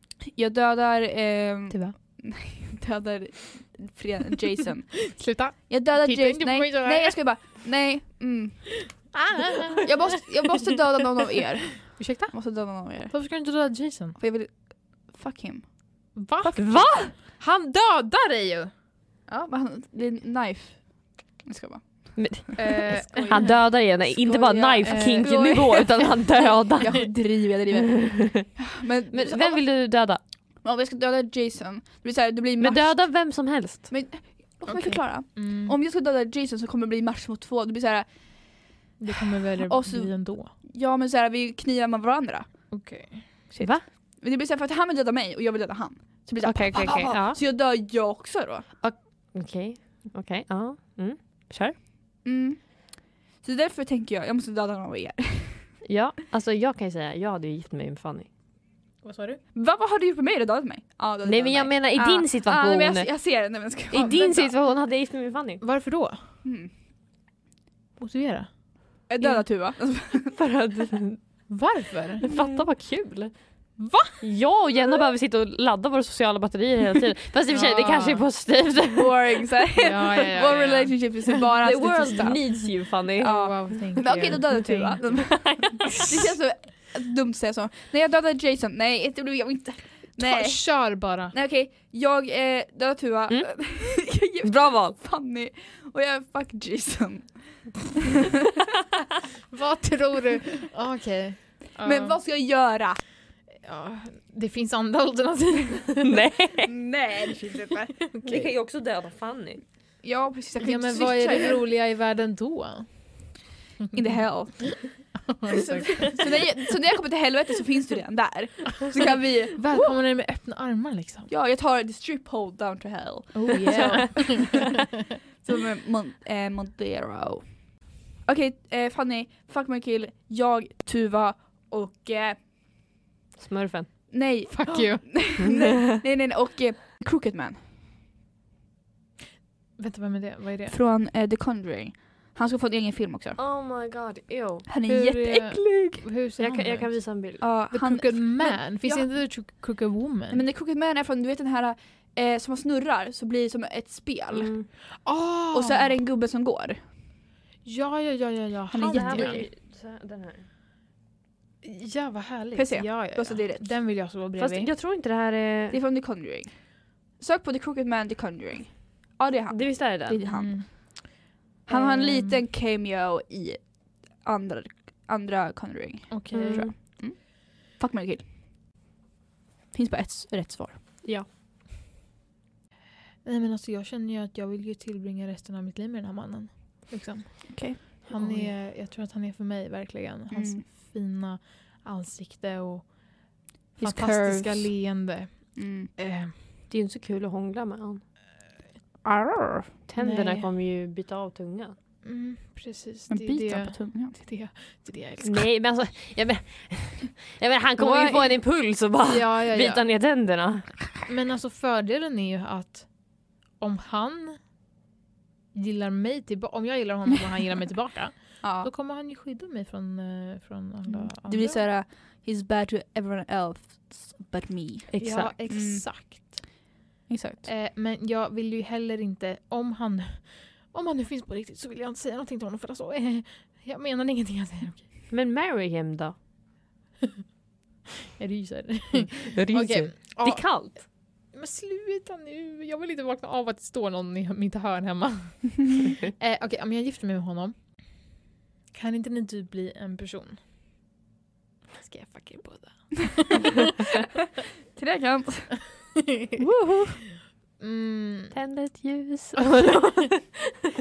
jag dödar... Eh, Tuva. dödar Fred- Jason. Sluta! Jag dödar Titta Jason. inte på Nej, mig sådär. nej jag ska bara... Nej. Mm. Jag, måste, jag måste döda någon av er. Ursäkta? Jag måste döda någon av er. Varför ska du inte döda Jason? För jag vill... Fuck him. Va? Va? Han dödar dig ju! Ja, men han, det är en knife. Jag ska bara. Men- Eh, skojar. Han dödar Jenna, inte bara Skoja. knife Eh, kinky nivå utan han dödar. Jag driver, jag driver. Men, Men vem vill du döda? Om jag ska döda Jason, det blir, så här, det blir Men match. döda vem som helst. Men, låt mig Okej. förklara. Mm. Om jag ska döda Jason så kommer det bli match mot två. Det blir så här, Det kommer väl Och så- bli ändå. ja men så här, vi knivar med varandra. Okej. Shit. Va? Men det blir så här, för att han vill döda mig och jag vill döda han. Så det blir så här, Okej, pa, okej, pa, pa, okej, pa. ja. Så jag dör jag också då. Okej, okej, ja. Mm. Kör. Mm. Så därför tänker jag, jag måste döda någon av er. Ja, alltså jag kan ju säga, jag hade ju gift mig med Fanny. Vad sa du? Va, vad har du gjort med mig? Har du dödat mig? Ja, du har Nej dödat men jag mig. menar i Ah. din Ah, nej, situation. men jag, jag ser det. Nej, men jag ska, I ja, din vänta. situation hade jag gift mig med Fanny. Varför då? Mm. Motivera. Jag dödar Tuva. För att Varför? Fatta vad kul! Va? Jag och Jenna behöver sitta och ladda våra sociala batterier hela tiden. Fast i och för sig, det kanske är positivt. Boring så här. ja, ja, ja, Vår ja. relationship är bara The world statistiska. needs you Fanny. Ja. Wow, thank Men Okej, you. då dödar Thank Tuva. you. Det känns så dumt att säga så. Nej, jag dödade Jason. Nej, det blev jag inte. Ta, Nej, kör bara. Nej okej. Jag eh, dödar Tuva. Mm. jag ger Bra val! Fanny och jag fuck Jason. Vad tror du? Okej. Ja. Men vad ska jag göra? Ja, det finns andra alternativ. Nej! Nej, det finns inte. Vi kan ju också döda Fanny. Ja, precis. Jag kan Ja, inte men vad är switcha det roliga i världen då? In the hell. Så när, jag, så när jag kommer till helvete så finns du redan där. Så kan vi... Välkomna dig med öppna armar liksom. Ja, jag tar the strip hold down to hell. Oh yeah. Som är Mon- eh, Montero. Okej eh, Fanny, fuck my kill, jag, Tuva och... Eh, Smurfen. nej. Fuck you. nej, nej, nej, och eh, Crooked Man Vänta, vem är det? Vad är det? från eh, The Conjuring. Han ska få en egen film också. Oh my god, ew. Han är Hur, eh, jätteäcklig! Hur ser Jag han kan, jag ut? kan visa en bild. Ja, The han, Crooked Man? Finns ja. inte The Tro- Crooked Woman? men The Crooked Man är från, du vet den här eh, som man snurrar så blir det som ett spel. Mm. Ah! Och så är det en gubbe som går. Ja, ja, ja, ja, ja. Han, är Det här jättegul. blir ju- så här- den här. Ja, vad härligt. PC. Ja, ja, Alltså, det är ja. rätt. Den vill jag stå Fast bredvid. jag tror inte det här Det är är... från The Conjuring. Sök på The Crooked Man, The Conjuring. Ja det är han. Det visst är det Det den? är han. Mm. Han har en Ehm. liten cameo i andra, andra Conjuring. Okej. Mm. tror Fuck, marry, kill. Finns bara ett s- rätt svar. Ja. Nej men alltså jag känner ju att jag vill ju tillbringa resten av mitt liv med den här mannen. Liksom. Okej. Han Oj. är, jag tror att han är för mig verkligen. Hans Mm. fina ansikte och His fantastiska curves. leende. Mm. Eh, Det är ju inte så kul att hångla med han. Arr. Tänderna Nej. kommer ju byta av tungan. mm, precis, En det är bit det, på tungan. det, är det, det är det jag älskar. Nej men alltså, jag men, jag men, han kommer ju få en impuls och bara Ja, ja, bita ja. ner tänderna. Men alltså fördelen är ju att om han gillar mig tillbaka, om jag gillar honom och han gillar mig tillbaka, då Ja. kommer han ju skydda mig från, eh, från alla Mm. andra. Det blir såhär, he's bad to everyone else but me. Ja, Exakt. exakt. Exakt. Eh, men jag vill ju heller inte, om han, om han nu finns på riktigt så vill jag inte säga någonting till honom för alltså, eh, jag menar ingenting jag säger. Okej. Men marry him då. Jag ryser. Ryser. Okej, Det ja. är kallt. Men sluta nu, jag vill inte vakna av att det står någon i mitt hörn hemma. eh, Okej, om jag gifter mig med honom, kan inte ni typ bli en person? Ska jag fucking podda? Trekant. Woho! mm, Tänd ett ljus.